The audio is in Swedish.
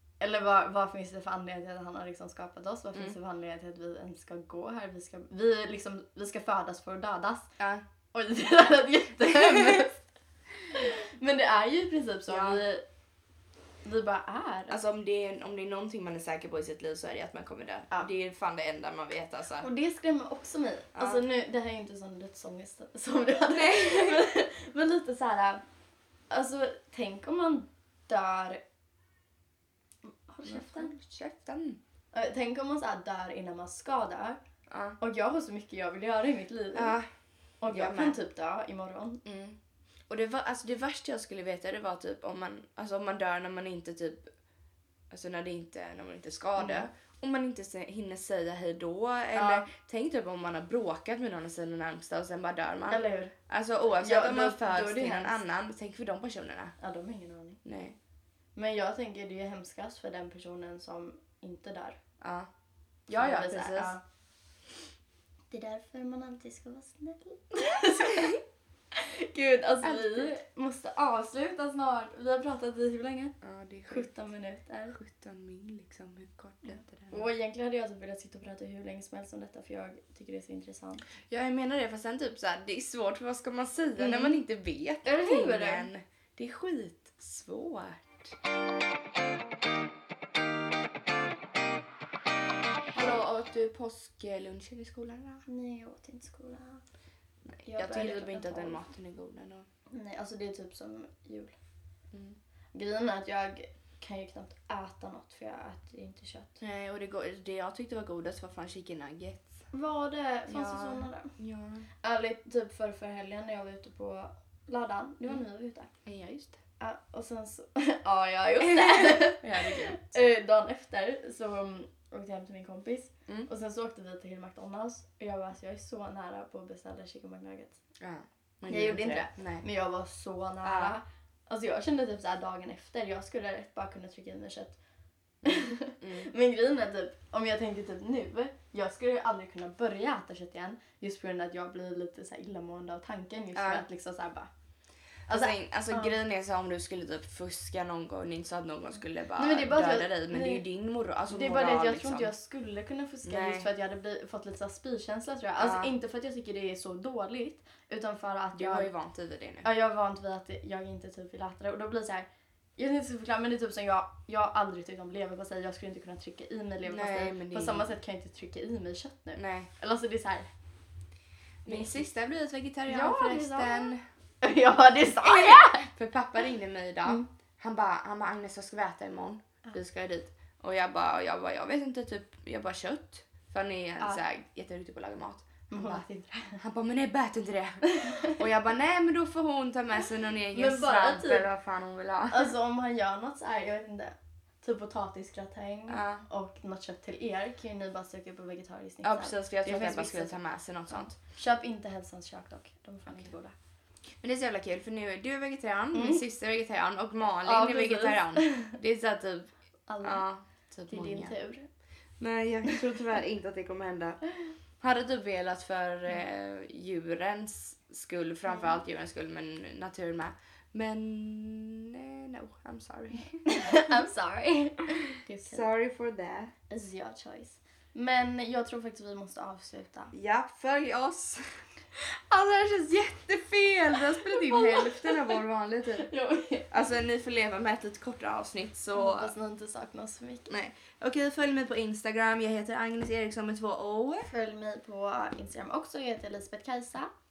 Eller vad, vad finns det för anledning till att han har liksom skapat oss? Vad finns det för anledning till att vi ens ska gå här? Vi ska, vi, är liksom, vi ska födas för att dödas. Ja. Oj, det där lät jättehemskt. Men det är ju i princip så. Ja. Vi, vi bara är. Alltså om det, är, om det är någonting man är säker på i sitt liv så är det att man kommer dö. Ja. Det är fan det enda man vet alltså. Och det skrämmer också mig. Ja. Alltså nu, det här är ju inte sån dödsångest som du hade. Men, men lite så här. Alltså tänk om man dör... Håll käften. Käften. Eh, Tänk om man så här dör innan man ska dö. Ja. Och jag har så mycket jag vill göra i mitt liv. Ja. och jag, jag kan med. typ dö imorgon. Mm. Och det, var, alltså det värsta jag skulle veta det var typ om man, alltså om man dör när man inte typ, alltså när, det inte, när man inte ska dö. Mm. Om man inte se, hinner säga hej då eller tänk typ om man har bråkat med någon av sina närmsta och sen bara dör man. Eller hur? Alltså oavsett Ja, om då- man då föds är det till någon hemskt. annan, tänk för de personerna. Ja, de har ingen aning. Nej. Men jag tänker det är hemskast för den personen som inte dör. Ja. Ja, ja, Det blir så precis. här, ja. Det är därför man alltid ska vara snäll. Gud, alltså vi Alltid. måste avsluta snart. Vi har pratat i hur länge? Ja, det är sjukt. 17 minuter. 17 mil liksom, hur kort blev det? där? Och egentligen hade jag typ velat sitta och prata hur länge som helst om detta för jag tycker det är så intressant. Ja, jag menar det. Fast sen typ så här, det är svårt för vad ska man säga Mm. när man inte vet Eller hur? tingen? Det är skitsvårt. Hallå, åt du påsklunchen i skolan idag? Nej, jag åt inte skolan. Jag, började tycker typ klockan inte att den tolv. maten är god ändå. Nej, alltså det är typ som jul. Mm. Grejen är att jag kan ju knappt äta något för jag äter inte kött. Nej, och det, go- det jag tyckte var godast var fan chicken nuggets. Var det? Fanns det Ja. sådana där? Ja, Ärligt, typ för, för helgen när jag var ute på lördagen. Det var när vi var ute. Mm. ja just det. Ja, och sen så... ja, jag just det. Herregud. Eh, Dagen efter så mm, åkte jag hem till min kompis. Mm. Och sen så åkte vi till McDonalds. Och jag var alltså, jag är så nära på att beställa chicken McNuggets. Ja. Jag Men gjorde inte Nej. Men jag var så nära. Ja. Alltså jag kände typ såhär dagen efter, jag skulle rätt bara kunna trycka i mig kött. Mm. Men grejen är typ, om jag tänker typ nu, jag skulle ju aldrig kunna börja äta kött igen. Just på grund av att jag blir lite så här illamående av tanken. Just Ja. för att liksom så här bara... Alltså, Alltså, alltså ja. grejen är så här, om du skulle typ fuska någon gång, inte så att någon skulle bara, Nej, men det är bara döda att jag- dig men det är nej. ju din moral. Alltså, det är bara moral, det att jag liksom. tror inte jag skulle kunna fuska Nej. just för att jag hade bli, fått lite så här spykänsla tror jag. Alltså Ja. inte för att jag tycker det är så dåligt utan för att Du har ju jag, vant dig vid det nu. ja, jag är vant vid att det- jag inte typ vill äta det. Och då blir det så här, jag vet inte hur jag ska förklara men det är typ som jag, jag har aldrig tyckt om leverpastej. Jag skulle inte kunna trycka i mig Nej, leverpastej. men det På är- samma sätt kan jag inte trycka i mig kött nu. Nej. Eller alltså det är så här, Min syster har blivit vegetarian Ja, det är förresten. ja det sa jag! För pappa ringde mig idag. Mm. Han bara, han bara Agnes vad ska vi äta imorgon? Vi ska ju dit. Och jag bara, jag bara, jag vet inte typ, jag bara kött. För han är Ja. så här, jätteduktig på att laga mat. Han Men hon bara, äter inte det. han bara, men nej bät inte det. och jag bara, nej men då får hon ta med sig någon egen Men bara svamp typ- eller vad fan hon vill ha. Alltså om han gör något så här, jag vet inte. Typ potatisgratäng Ja. och något kött till er kan ju ni bara söka på vegetariskt Ja snitsel. precis för jag Det trodde finns att man vissa skulle ta som- med sig något sånt. Köp inte Hälsans kök dock. De är fan inte goda. Men det är så jävla kul för nu är du vegetarian, Mm. min syster är vegetarian och Malin Ja, är precis. vegetarian. Det är såhär typ, Alla. ja typ det är många. din tur. Nej jag tror tyvärr inte att det kommer hända. Hade du typ velat för Mm. eh, djurens skull, framförallt djurens skull men naturen med. Men eh, no, I'm sorry. I'm sorry. Det är okej. Sorry for that. It's your choice. Men jag tror faktiskt vi måste avsluta. Ja, följ oss. Alltså det här känns jättefel. Vi har spelat in hälften av vår vanliga typ. Jag Alltså ni får leva med ett lite kortare avsnitt så... hoppas ni inte saknar oss för mycket. Nej. Okej, följ mig på Instagram. Jag heter Agnes Eriksson med två O. Följ mig på Instagram också. Jag heter Lisbeth Kajsa.